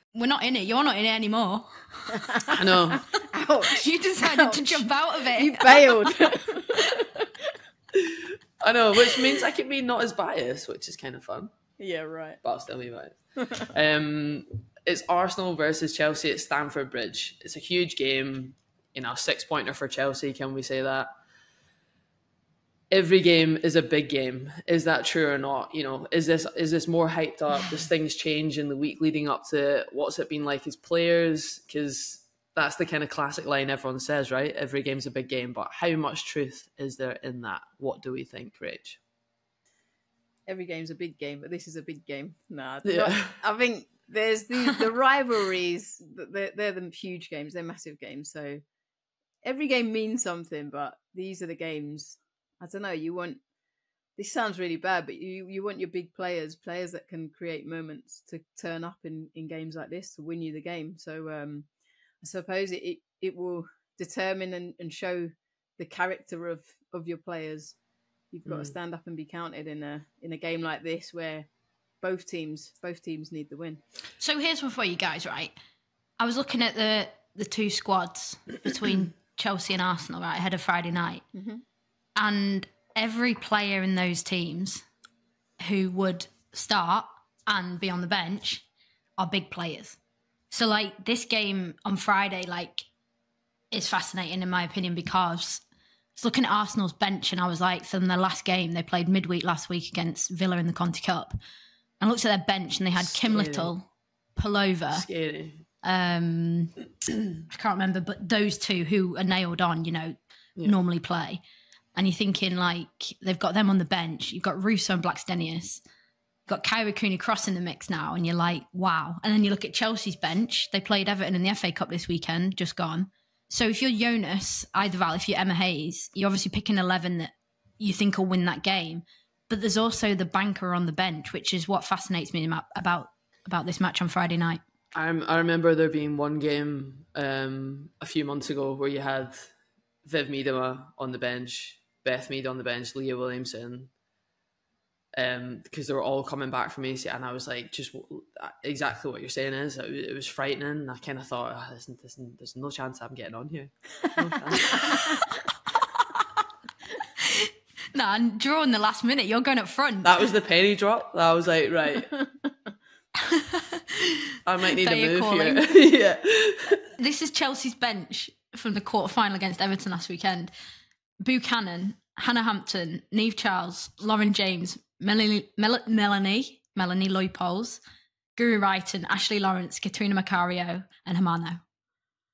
We're not in it. You're not in it anymore. I know. Ouch. You decided to jump out of it. You bailed. I know, which means I can be not as biased, which is kind of fun. yeah, right. but I'll still be biased. um, it's Arsenal versus Chelsea at Stamford Bridge. It's a huge game, you know, six pointer for Chelsea. Can we say that? Every game is a big game. Is that true or not? You know, is this is this more hyped up? Does things change in the week leading up to it? What's it been like as players? Because that's the kind of classic line everyone says, right? Every game's a big game, but how much truth is there in that? What do we think, Rach? Every game's a big game, but this is a big game. Nah, Yeah. not- I think there's the the rivalries. They're, they're the huge games. They're massive games. So every game means something, but these are the games. I don't know. You want. This sounds really bad, but you you want your big players, players that can create moments to turn up in in games like this to win you the game. So um, I suppose it it, it will determine and, and show the character of of your players. You've got to Mm. stand up and be counted in a in a game like this where both teams both teams need the win. So here's one for you guys, right? I was looking at the the two squads between Chelsea and Arsenal, right, ahead of Friday night, Mhm. And every player in those teams who would start and be on the bench are big players. So like this game on Friday, like is fascinating in my opinion because I was looking at Arsenal's bench and I was like, from their last game, they played midweek last week against Villa in the Conti Cup. And I looked at their bench and they had Kim Little, Pelova, Scary. um, I can't remember, but those two who are nailed on, you know, Yeah. normally play. And you're thinking like they've got them on the bench. You've got Russo and Blackstenius. You've got Kyra Cooney Cross in the mix now, and you're like, wow. And then you look at Chelsea's bench. They played Everton in the FA Cup this weekend, just gone. So if you're Jonas Eidevall, if you're Emma Hayes, you're obviously picking eleven that you think will win that game. But there's also the banker on the bench, which is what fascinates me about about, about this match on Friday night. I, I remember there being one game um, a few months ago where you had Viv Miedema on the bench, Beth Mead on the bench, Leah Williamson, um, because they were all coming back from ACL, and I was like, just exactly what you're saying is it, was- it was frightening. I kind of thought, oh, there's, there's, there's no chance I'm getting on here. No. Nah, and draw in the last minute. You're going up front. that was the penny drop. I was like, right, I might need a move calling. here. yeah. this is Chelsea's bench from the quarter final against Everton last weekend. Buchanan, Hannah Hampton, Niamh Charles, Lauren James, Melanie, Mel- Melanie, Melanie Lloyd Poles, Guro Reiten, Ashley Lawrence, Catarina Macario, and Hamano.